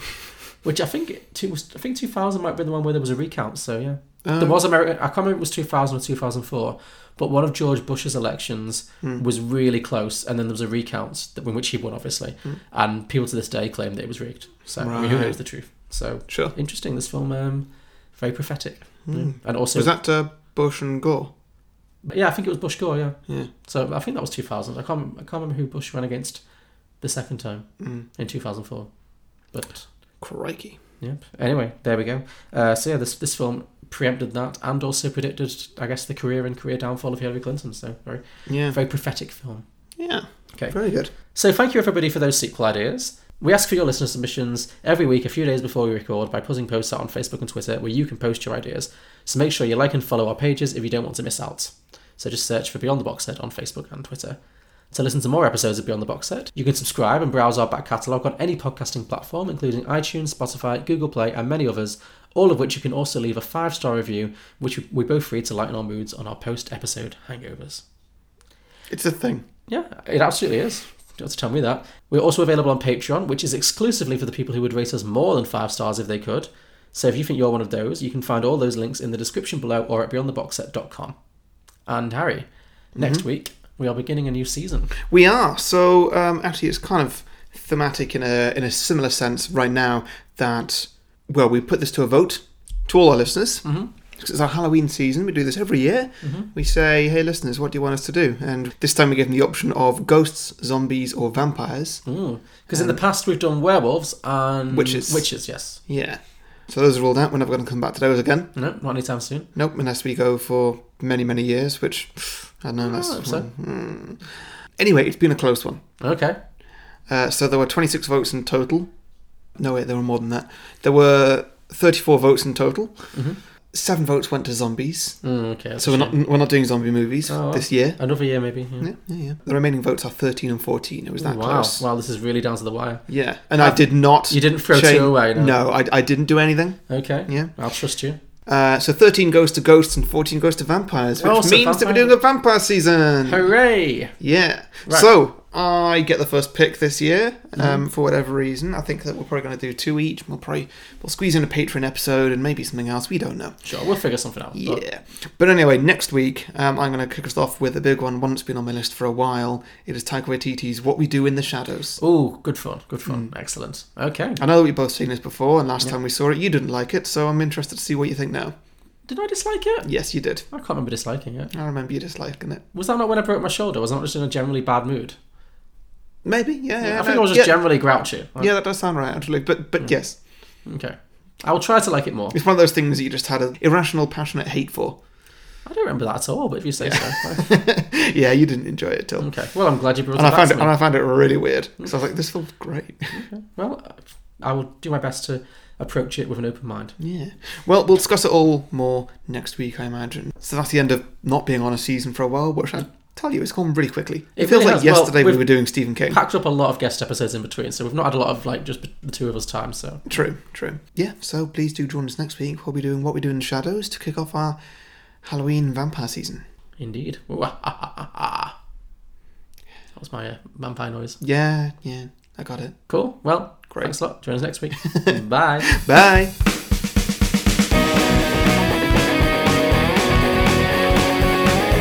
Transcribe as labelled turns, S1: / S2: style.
S1: Which I think it- two, I think 2000 might have been the one where there was a recount. So yeah,
S2: Uh.
S1: there was American. I can't remember if it was 2000 or 2004, but one of George Bush's elections
S2: Hmm.
S1: was really close, and then there was a recount that, in which he won, obviously. And people to this day claim that it was rigged. So I mean, who knows
S2: Hmm. Right.
S1: the truth? So
S2: Sure.
S1: interesting. This film, um, very prophetic, Yeah. and also
S2: Was that uh, Bush and Gore?
S1: yeah, I think it was Bush Gore. Yeah.
S2: Yeah.
S1: So I think that was 2000. I can't I can't remember who Bush ran against the second time
S2: Hmm.
S1: in 2004. But
S2: Crikey.
S1: yep. Anyway, there we go. Uh, so yeah, this this film preempted that and also predicted, I guess, the career and career downfall of Hillary Clinton. So very
S2: Yeah.
S1: very prophetic film.
S2: Yeah.
S1: Okay.
S2: Very good.
S1: So thank you everybody for those sequel ideas. We ask for your listener submissions every week, a few days before we record, by putting posts out on Facebook and Twitter where you can post your ideas. So make sure you like and follow our pages if you don't want to miss out. So just search for Beyond the Box Set on Facebook and Twitter. To listen to more episodes of Beyond the Box Set, you can subscribe and browse our back catalogue on any podcasting platform, including iTunes, Spotify, Google Play, and many others, all of which you can also leave a five star review, which we both read to lighten our moods on our post episode hangovers.
S2: It's a thing.
S1: Yeah, it absolutely is. You don't have to tell me that. We're also available on Patreon, which is exclusively for the people who would rate us more than five stars if they could. So if you think you're one of those, you can find all those links in the description below or at beyondtheboxset.com. And Harry,
S2: Mm-hmm.
S1: next week we are beginning a new season.
S2: We are. So um, actually, it's kind of thematic in a in a similar sense right now that well, we put this to a vote to all our listeners. Mm-hmm. It's our Halloween season. We do this every year. We say, "Hey, listeners, what do you want us to do?" And this time, we give them the option of ghosts, zombies, or vampires.
S1: Because in the past we've done werewolves and
S2: Witches.
S1: Witches, yes.
S2: Yeah. So those are ruled out. We're never going to come back to those again.
S1: No, not anytime soon.
S2: Nope, unless we go for many, many years, which pff, I don't know. That's,
S1: hope Oh, so.
S2: Hmm. Anyway, it's been a close one.
S1: Okay.
S2: Uh, so there were 26 votes in total. No, wait, there were more than that. There were 34 votes in total. Seven votes went to zombies.
S1: Mm, okay. Mm-hmm. that's
S2: So
S1: a
S2: we're not
S1: shame.
S2: we're not doing zombie movies
S1: Oh,
S2: this year.
S1: Another year maybe. yeah.
S2: Yeah, yeah, yeah. The remaining votes are 13 and 14. It was that
S1: wow.
S2: close.
S1: Wow, this is really down to the wire.
S2: Yeah, and I did not.
S1: you didn't throw two
S2: change-
S1: away, no.
S2: No, I, I didn't do anything.
S1: Okay.
S2: Yeah.
S1: I'll trust you.
S2: Uh, so 13 goes to ghosts and 14 goes to vampires, which
S1: Oh,
S2: means
S1: so
S2: that we're
S1: vampire-
S2: doing a vampire season.
S1: Hooray!
S2: Yeah. So I get the first pick this year
S1: Mm-hmm.
S2: um, for whatever reason. I think that we're probably going to do two each. We'll probably we'll squeeze in a Patreon episode and maybe something else. We don't know.
S1: Sure, we'll figure something out. but-
S2: Yeah. But anyway, next week um, I'm going to kick us off with a big one. One that's been on my list for a while. It is Taika Waititi's What We Do in the Shadows.
S1: Oh, good fun, good fun,
S2: Mm.
S1: excellent. Okay,
S2: I know that we've both seen this before, and last time we saw it, you didn't like it, so I'm interested to see what you think now.
S1: did I dislike it?
S2: Yes, you did.
S1: I can't remember disliking it.
S2: I remember you disliking it.
S1: Was that not when I broke my shoulder? Was I not just in a generally bad mood?
S2: Maybe, yeah. yeah
S1: I think
S2: no,
S1: I was just
S2: yeah,
S1: generally grouchy. Like,
S2: Yeah, that does sound right, actually. But but yes,
S1: Okay, I will try to like it more.
S2: it's one of those things that you just had an irrational, passionate hate for.
S1: I don't remember that at all, but if you say so.
S2: yeah, you didn't enjoy it till.
S1: okay. Well, I'm glad you brought
S2: And
S1: it
S2: I
S1: back
S2: found it,
S1: to
S2: and
S1: me. Mm.
S2: I found it really weird because I was like, "This feels great."
S1: Well, I will do my best to approach it with an open mind.
S2: Yeah. Well, we'll discuss it all more next week, I imagine. So that's the end of not being on a season for a while, which I tell you, it's gone really quickly. It,
S1: It
S2: feels
S1: really
S2: like
S1: has. Well,
S2: yesterday we
S1: we've-
S2: were doing Stephen King.
S1: Packed up a lot of guest episodes in between, so we've not had a lot of like just the two of us time. So
S2: True, true. Yeah, so please do join us next week. We'll be doing what we do in the shadows to kick off our Halloween vampire season.
S1: indeed, that was my uh, vampire noise.
S2: Yeah, yeah, I got it.
S1: Cool. Well,
S2: Great.
S1: Thanks a lot. Join us next week. Bye.
S2: Bye.